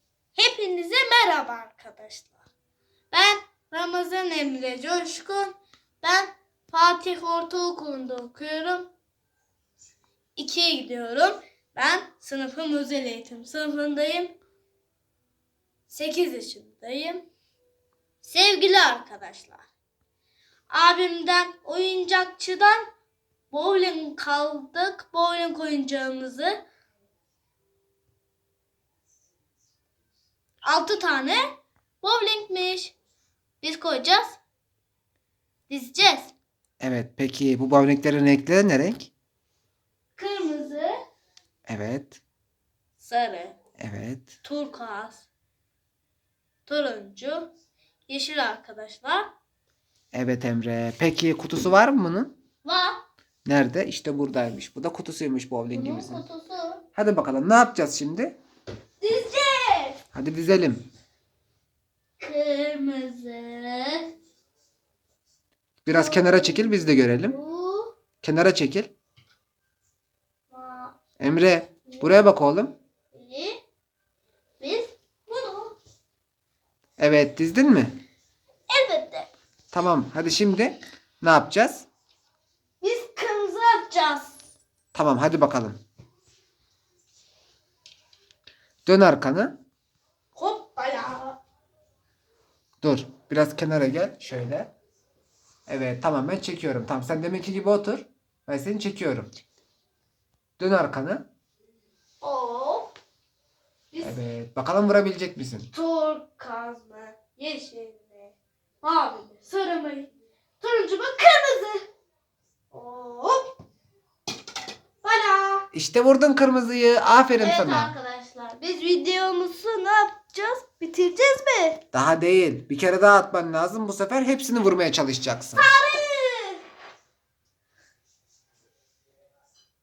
Hepinize merhaba arkadaşlar. Ben Ramazan Emre Coşkun. Ben Fatih Ortaokulu'nda okuyorum. İkiye gidiyorum. Ben sınıfım özel eğitim sınıfındayım. 8 yaşındayım. Sevgili arkadaşlar. Abimden oyuncakçıdan bowling kaldık. Bowling oyuncağımızı 6 tane bowlingmiş. Biz koyacağız. Dizeceğiz. Evet peki bu bowlinglerin renkleri ne renk? Kırmızı, Evet. sarı, Evet. turkuaz, turuncu, yeşil arkadaşlar. Evet Emre. Peki kutusu var mı bunun? Var. Nerede? İşte buradaymış. Bu da kutusuymuş Bunun bowlingimizin. kutusu. Hadi bakalım ne yapacağız şimdi? Hadi dizelim. Kırmızı, Biraz kenara çekil biz de görelim. bu, Kenara çekil. Emre buraya bak oğlum. Biz bunu Evet dizdin mi? elbette Tamam hadi şimdi ne yapacağız? biz kırmızı atacağız. Tamam hadi bakalım. Dön arkanı. Dur. Biraz kenara gel. Şöyle. Evet tamam ben çekiyorum. Tamam sen deminki gibi otur. Ben seni çekiyorum. Dön arkanı. Hop. Biz Evet. Bakalım vurabilecek misin? turkuaz mı, yeşil mi, mavi mi, sarı mı, turuncu mu, kırmızı. Hop. Bana. İşte vurdun kırmızıyı. Aferin Evet sana. arkadaşlar biz videomuzu ne yapacağız? Bitireceğiz mi? Daha değil. Bir kere daha atman lazım. Bu sefer hepsini vurmaya çalışacaksın. Sarı.